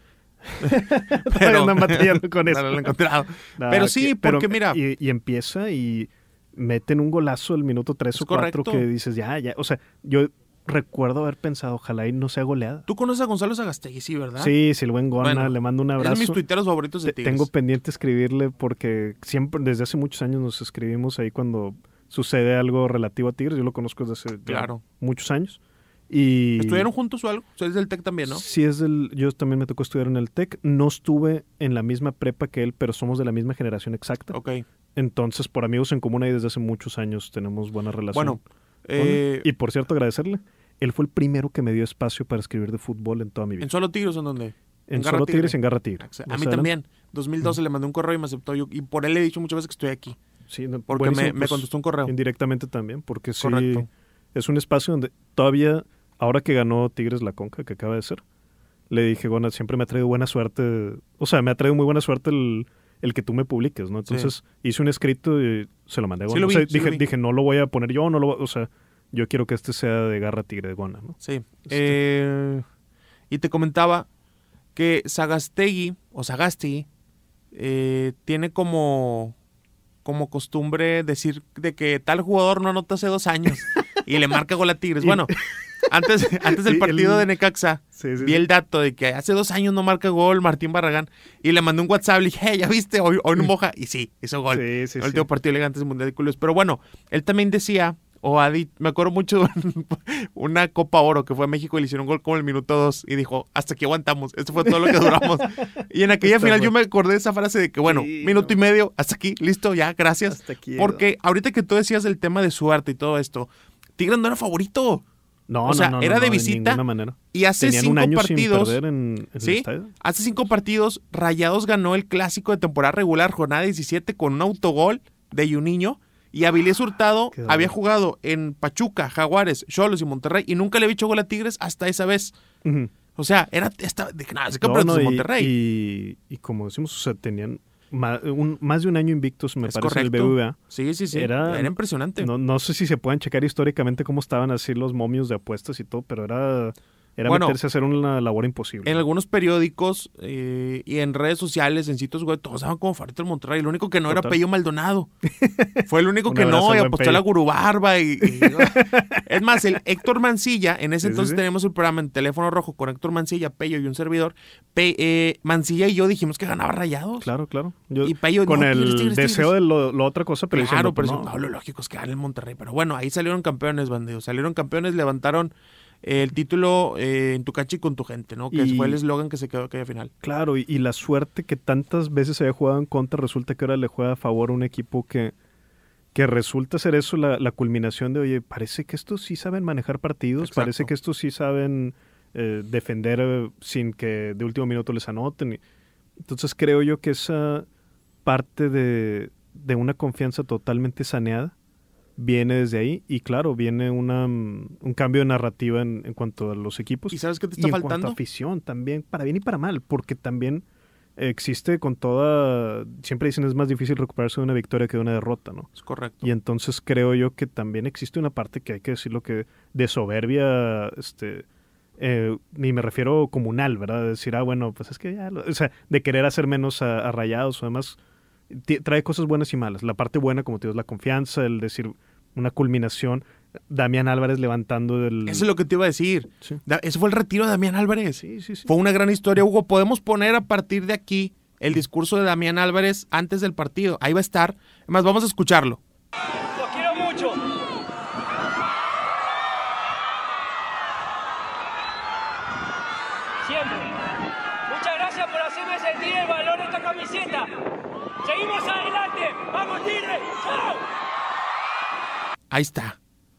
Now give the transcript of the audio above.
Todavía andan batallando con no eso. lo han encontrado. Pero sí, que- pero- porque mira- Y, y empieza y meten un golazo al minuto 3 Es o 4 correcto. que dices, ya, ya. O sea, yo recuerdo haber pensado, ojalá y no sea goleada. Tú conoces a Gonzalo Zagastegui, sí, ¿verdad? Sí, sí, el buen Gona, Bueno, le mando un Es de abrazo. mis tuiteros favoritos de Tigres. Tengo pendiente escribirle porque siempre, desde hace muchos años nos escribimos ahí cuando sucede algo relativo a Tigres. Yo lo conozco desde hace ya muchos años. Y ¿Estuvieron juntos o algo? O sea, es del TEC también, ¿no? Sí, es del, yo también me tocó estudiar en el TEC. No estuve en la misma prepa que él, pero somos de la misma generación exacta. Ok. Entonces, por amigos en común ahí desde hace muchos años tenemos buena relación. Bueno, eh, y por cierto, agradecerle. Él fue el primero que me dio espacio para escribir de fútbol en toda mi vida. ¿en solo Tigres o en dónde? En, Garra Solo Tigre. Tigres y en Garra Tigre. A mí adelante. también. 2012 le mandé un correo y me aceptó. Yo, y por él le he dicho muchas veces que estoy aquí. Sí, no, Porque me, me pues, contestó un correo. Indirectamente también, porque sí, Correcto. es un espacio donde todavía, ahora que ganó Tigres la Conca, que acaba de ser, le dije, Gona, siempre me ha traído buena suerte, o sea, me ha traído muy buena suerte el, el que tú me publiques, ¿no? Entonces hice un escrito y se lo mandé a Sí Gona. O sea, sí dije, dije, no lo voy a poner yo, no lo voy- o sea, yo quiero que este sea de Garra Tigre de Gona, ¿no? Sí. Este. Eh, y te comentaba que Sagastegui, o Sagastegui, eh, tiene como, como costumbre decir de que tal jugador no anota hace dos años y le marca gol a Tigres. Bueno, antes, antes del Sí, partido el- de Necaxa, Sí, sí, vi el dato de que hace dos años no marca gol Martín Barragán y le mandé un WhatsApp y dije, "Hey, ¿ya viste? Hoy, hoy no moja. Y sí, hizo gol. Sí, sí, el último partido elegante del Mundial de Clubes. Pero bueno, él también decía, o ha di- me acuerdo mucho de una Copa Oro que fue a México y le hicieron gol como el minuto dos y dijo, hasta aquí aguantamos, esto fue todo lo que duramos. y en aquella Está final bueno. yo me acordé de esa frase de que, bueno, Sí, minuto no. y medio, hasta aquí, listo, ya, gracias. Hasta aquí, Porque ahorita que tú decías el tema de suerte y todo esto, Tigres no era favorito. No, o sea, no, no, era de visita ninguna manera. Y hace Tenían cinco un año partidos... sin perder en, en el ¿Sí? estadio. Hace cinco partidos, Rayados ganó el clásico de temporada regular, jornada 17, con un autogol de Juninho. Y Avilés Hurtado qué había jugado en Pachuca, Jaguares, Cholos y Monterrey y nunca le había hecho gol a Tigres hasta esa vez. O sea, era esta, de nada, es No, campeonatos no, de y- Monterrey. Y, y como decimos, o sea, tenían un- más de un año invictos, me Es parece, en el correcto. BBVA. sí, sí, sí. Era, era- impresionante. No, no sé si se pueden checar históricamente cómo estaban así los momios de apuestas y todo, pero era, era Bueno, meterse a hacer una labor imposible. En algunos periódicos eh, y en redes sociales, en sitios web, todos daban como favorito el Monterrey. Lo único que no era. Pello Maldonado. Fue el único que no, y apostó a la Gurubarba. Y, y- es más, el Héctor Mancilla, en ese Sí, entonces sí. teníamos el programa en teléfono rojo con Héctor Mancilla, Pello y un servidor. Pe- eh, Mancilla y yo dijimos que ganaba rayados. Claro, claro. Yo- Y Pello, con no, el Tigres, Tigres, deseo Tigres. de lo, lo otra cosa, pero Claro, diciendo, pero pues, eso- no. no, lo lógico es que gane el Monterrey. Pero bueno, ahí salieron campeones, bandidos. Salieron campeones, levantaron el título eh, en tu cancha y con tu gente, ¿no? Que Y- fue el eslogan que se quedó aquella final. Claro, y, y la suerte que tantas veces se había jugado en contra, resulta que ahora le juega a favor a un equipo que, que resulta ser eso la, la culminación de, oye, parece que estos sí saben manejar partidos, Exacto. parece que estos sí saben eh, defender eh, sin que de último minuto les anoten. Entonces creo yo que esa parte de, de una confianza totalmente saneada viene desde ahí y claro, viene una, mm, un cambio de narrativa en, en cuanto a los equipos. ¿Y sabes qué te y está en cuanto faltando? a afición también, para bien y para mal, porque también existe con toda, siempre dicen es más difícil recuperarse de una victoria que de una derrota, ¿no? Es correcto. Y entonces creo yo que también existe una parte que hay que decirlo que de soberbia, este, eh, ni me refiero comunal, ¿verdad? De decir, ah, bueno, pues es que ya, lo- o sea, de querer hacer menos a, a rayados o demás, trae cosas buenas y malas. La parte buena, como te digo, es la confianza, el decir una culminación. Damián Álvarez levantando el... Eso es lo que te iba a decir. Sí. Ese fue el retiro de Damián Álvarez. Sí, sí, sí. Fue una gran historia, Hugo. Podemos poner a partir de aquí el discurso de Damián Álvarez antes del partido. Ahí va a estar. Además, vamos a escucharlo. Los quiero mucho. Siempre. Muchas gracias por hacerme sentir el valor de esta camiseta. Seguimos adelante. Vamos, Tigre. ¡Chao! Ahí está.